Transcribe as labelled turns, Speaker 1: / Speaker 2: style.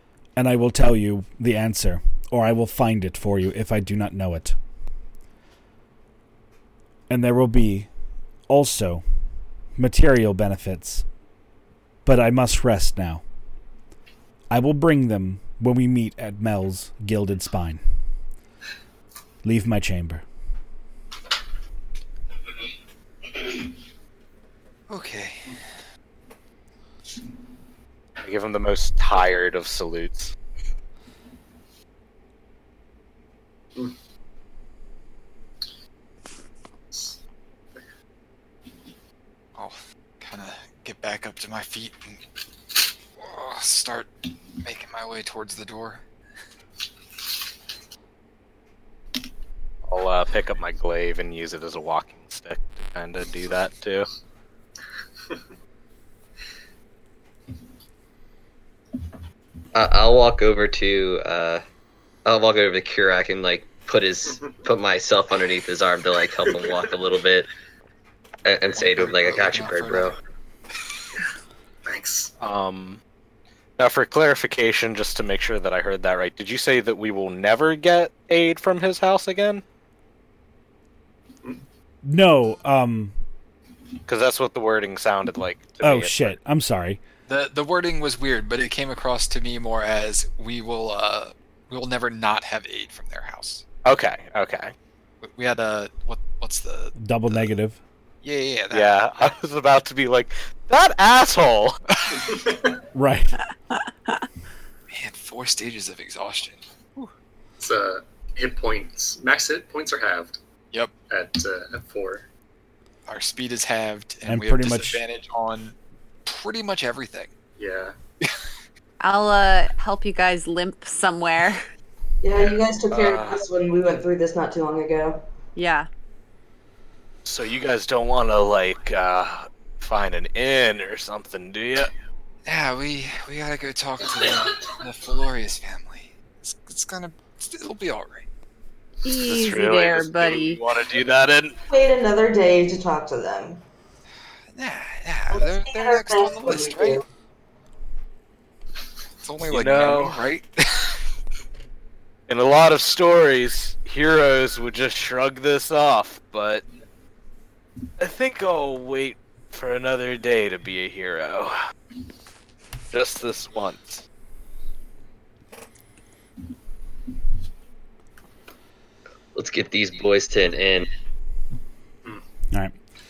Speaker 1: and I will tell you the answer, or I will find it for you if I do not know it. And there will be also material benefits, but I must rest now. I will bring them when we meet at Mel's Gilded Spine. Leave my chamber.
Speaker 2: Okay.
Speaker 3: I give him the most tired of salutes.
Speaker 2: I'll kind of get back up to my feet and uh, start making my way towards the door.
Speaker 3: I'll uh, pick up my glaive and use it as a walking stick to kind of do that too.
Speaker 4: I- I'll walk over to uh, I'll walk over to Karak and like put his put myself underneath his arm to like help him walk a little bit, and, and say to him like, "I got you, bird, bro."
Speaker 5: Thanks.
Speaker 3: Um, now, for clarification, just to make sure that I heard that right, did you say that we will never get aid from his house again?
Speaker 1: No, um,
Speaker 3: Because that's what the wording sounded like. To
Speaker 1: oh
Speaker 3: me at
Speaker 1: shit, I'm sorry.
Speaker 2: The the wording was weird, but it came across to me more as we will uh we will never not have aid from their house.
Speaker 3: Okay, okay.
Speaker 2: We- We had a what what's the
Speaker 1: Double negative.
Speaker 2: Yeah yeah yeah, that,
Speaker 3: Yeah, I was about to be like, that asshole!
Speaker 1: Right.
Speaker 2: man four stages of exhaustion.
Speaker 5: It's uh, hit points. Max hit points are halved.
Speaker 2: Yep.
Speaker 5: At uh, at four.
Speaker 2: Our speed is halved, and,
Speaker 1: And
Speaker 2: we have
Speaker 1: pretty much-
Speaker 2: on pretty much everything.
Speaker 5: Yeah.
Speaker 6: I'll uh, help you guys limp somewhere.
Speaker 7: Yeah, you guys took care
Speaker 3: Uh.
Speaker 7: of this when we went through this not too long ago.
Speaker 6: Yeah.
Speaker 3: So you guys don't want to, like, uh, find an inn or something, do you?
Speaker 2: Yeah, we we gotta go talk to the, the Felorius family. It's, it's gonna it'll be all right.
Speaker 6: Easy there, buddy.
Speaker 3: You want to do that in?
Speaker 7: Wait another day to talk to them.
Speaker 2: Nah, nah,
Speaker 7: Let's
Speaker 2: they're, they're next on the list, right? It's only
Speaker 3: You
Speaker 2: like
Speaker 3: know-
Speaker 2: no, right?
Speaker 3: In a lot of stories, heroes would just shrug this off, but I think I'll wait for another day to be a hero. Just this once.
Speaker 4: Let's get these boys to an end.
Speaker 1: All right.